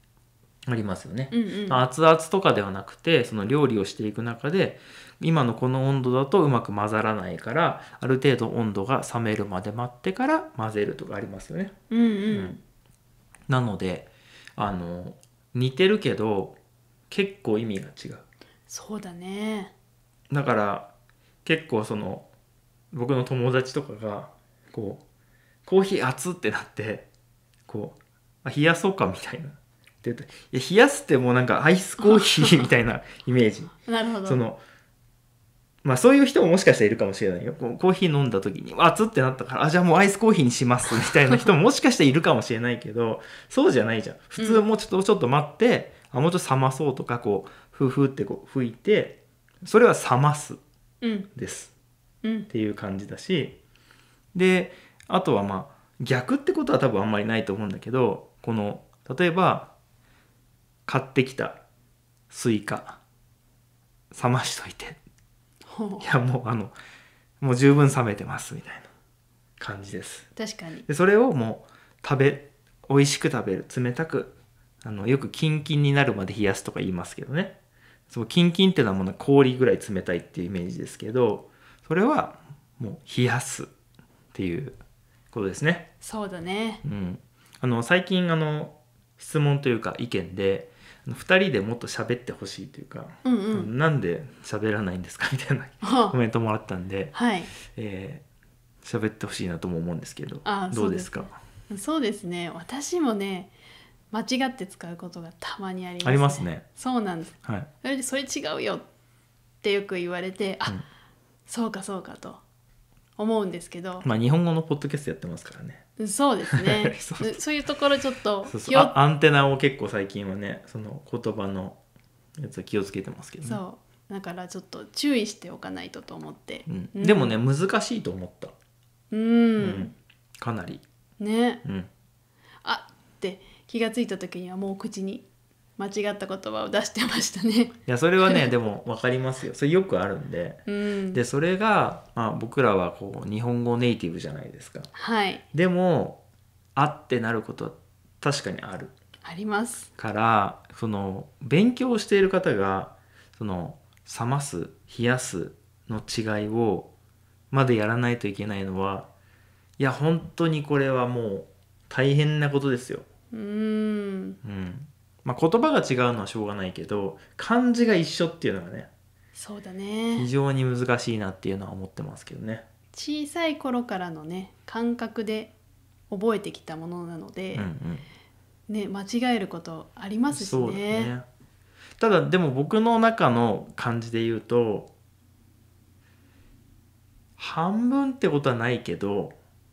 ありますよね、うんうん。熱々とかではなくてその料理をしていく中で今のこの温度だとうまく混ざらないからある程度温度が冷めるまで待ってから混ぜるとかありますよね。うんうん。なのであの似てるけど結構意味が違う。そうだね。だから結構その僕の友達とかがこうコーヒー熱ってなってこうあ冷やそうかみたいな。って言うといや冷やすってもうなんかアイスコーヒーみたいな イメージ。なるほど。そのまあそういう人ももしかしたらいるかもしれないよ。こうコーヒー飲んだ時に熱ってなったからあじゃあもうアイスコーヒーにしますみたいな人ももしかしたらいるかもしれないけどそうじゃないじゃん。普通もうちょっとちょっと待って、あもうちょっと冷まそうとかこうふうふうってこう吹いてそれは冷ます。うんです。うん。っていう感じだしであとはまあ逆ってことは多分あんまりないと思うんだけどこの例えば買ってきたスイカ冷ましといて。ほいやもうあのもう十分冷めてますみたいな感じです。う確かに。でそれをもう食べ美味しく食べる冷たくあのよくキンキンになるまで冷やすとか言いますけどねそのキンキンっていうのはもう氷ぐらい冷たいっていうイメージですけどそれはもう冷やすっていうことですね。そうだね。うん。あの最近あの質問というか意見で2人でもっと喋ってほしいというか、うんうん。なんで喋らないんですかみたいな はコメントもらったんで、はい。えー喋ってほしいなとも思うんですけどどうですか？そうですね。私もね間違って使うことがたまにありますね。ありますね。そうなんです。はい。それでそれ違うよってよく言われてあ、うん。そうかそうかと思うんですけど、まあ日本語のポッドキャストやってますからね。そうですね。そういうところちょっとアンテナを結構最近はねその言葉のやつは気をつけてますけどね。そう。だからちょっと注意しておかないとと思って、うん。うん。でもね難しいと思った、うん、うん。かなり、ね。うん、あって気がついた時にはもう口に間違った言葉を出してましたね。いやそれはね でも分かりますよそれよくあるんでうん、でそれが、まあ、僕らはこう日本語ネイティブじゃないですかはいでもあってなることは確かにあるあります。からその勉強している方がその冷ます冷やすの違いをまでやらないといけないのはいや本当にこれはもう大変なことですよ。うん。うん。まあ、言葉が違うのはしょうがないけど漢字が一緒っていうのがねそうだ非ね常に難しいなっていうのは思ってますけどね。小さい頃からのね感覚で覚えてきたものなのでうん、うん。ね間違えることありますしそうだね。ねただでも僕の中の感じで言うと半分ってことはないけど